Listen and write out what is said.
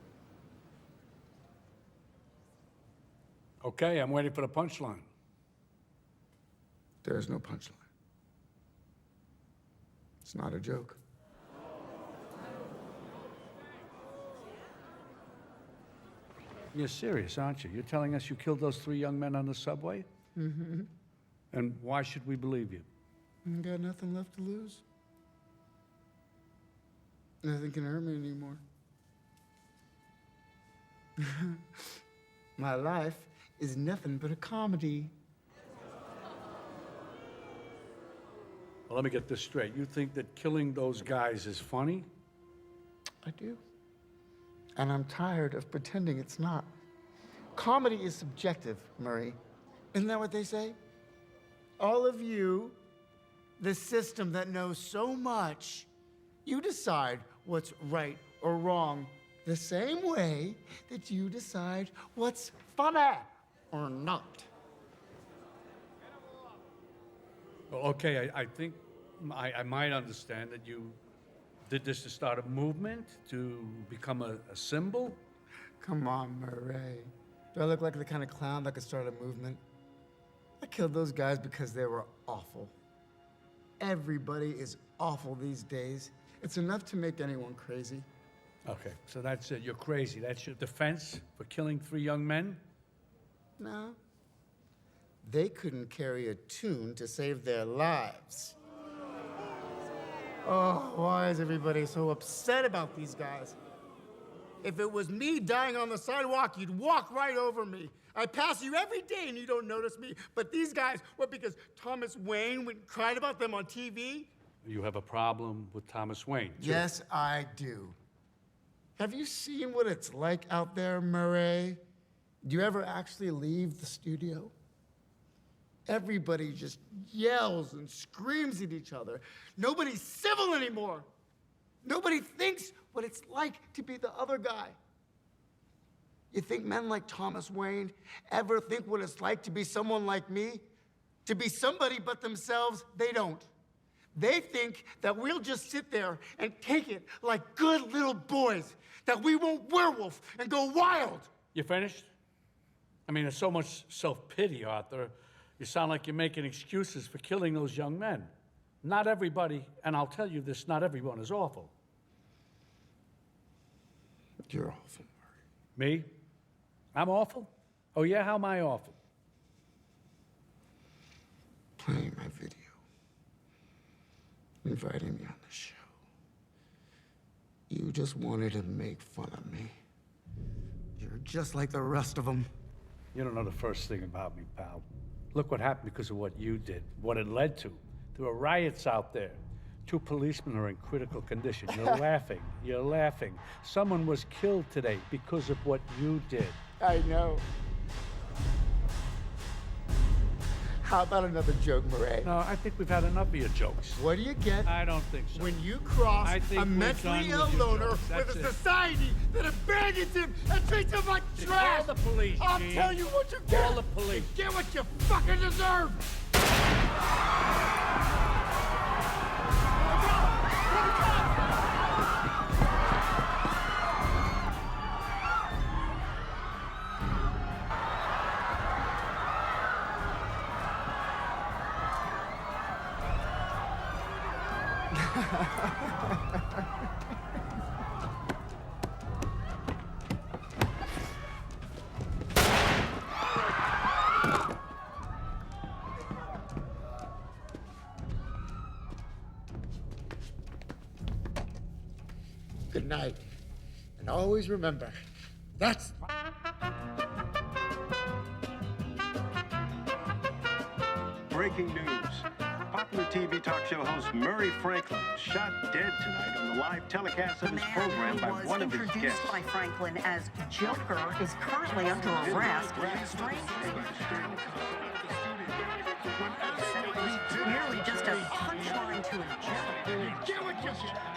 Okay, I'm waiting for the punchline. There's no punchline. It's not a joke. You're serious, aren't you? You're telling us you killed those three young men on the subway? Mm-hmm. And why should we believe you? I got nothing left to lose. Nothing can hurt me anymore. My life is nothing but a comedy. Well, let me get this straight. You think that killing those guys is funny? I do. And I'm tired of pretending it's not. Comedy is subjective, Murray. Isn't that what they say? All of you, the system that knows so much, you decide what's right or wrong the same way that you decide what's funny or not. Okay, I, I think I, I might understand that you did this to start a movement, to become a, a symbol. Come on, Murray. Do I look like the kind of clown that could start a movement? I killed those guys because they were awful. Everybody is awful these days. It's enough to make anyone crazy. Okay, so that's it. You're crazy. That's your defense for killing three young men? No. They couldn't carry a tune to save their lives. Oh, why is everybody so upset about these guys? If it was me dying on the sidewalk, you'd walk right over me. I pass you every day and you don't notice me. But these guys, what, because Thomas Wayne went and cried about them on TV? You have a problem with Thomas Wayne. too. Yes, I do. Have you seen what it's like out there, Murray? Do you ever actually leave the studio? Everybody just yells and screams at each other. Nobody's civil anymore. Nobody thinks what it's like to be the other guy. You think men like Thomas Wayne ever think what it's like to be someone like me? To be somebody but themselves? They don't. They think that we'll just sit there and take it like good little boys, that we won't werewolf and go wild. You finished? I mean, there's so much self pity, Arthur. You sound like you're making excuses for killing those young men. Not everybody, and I'll tell you this, not everyone is awful. You're awful, Murray. Me? I'm awful? Oh, yeah? How am I awful? Playing my video, inviting me on the show. You just wanted to make fun of me. You're just like the rest of them. You don't know the first thing about me, pal. Look what happened because of what you did, what it led to. There were riots out there. Two policemen are in critical condition. You're laughing. You're laughing. Someone was killed today because of what you did. I know. How about another joke, Murray? No, I think we've had enough of your jokes. What do you get I don't think so. when you cross I think a mentally ill loner with That's a it. society that abandons him and treats him like trash, Call the police, I'll Gene. tell you what you get. Call the police. You get what you fucking deserve. Good night. And always remember, that's Breaking news. Popular TV talk show host Murray Franklin shot dead tonight on the live telecast of The his man program who by was one of his guests. introduced guests. by Franklin as Joker is currently under arrest. Strange. Merely just a punchline to a joke. get what you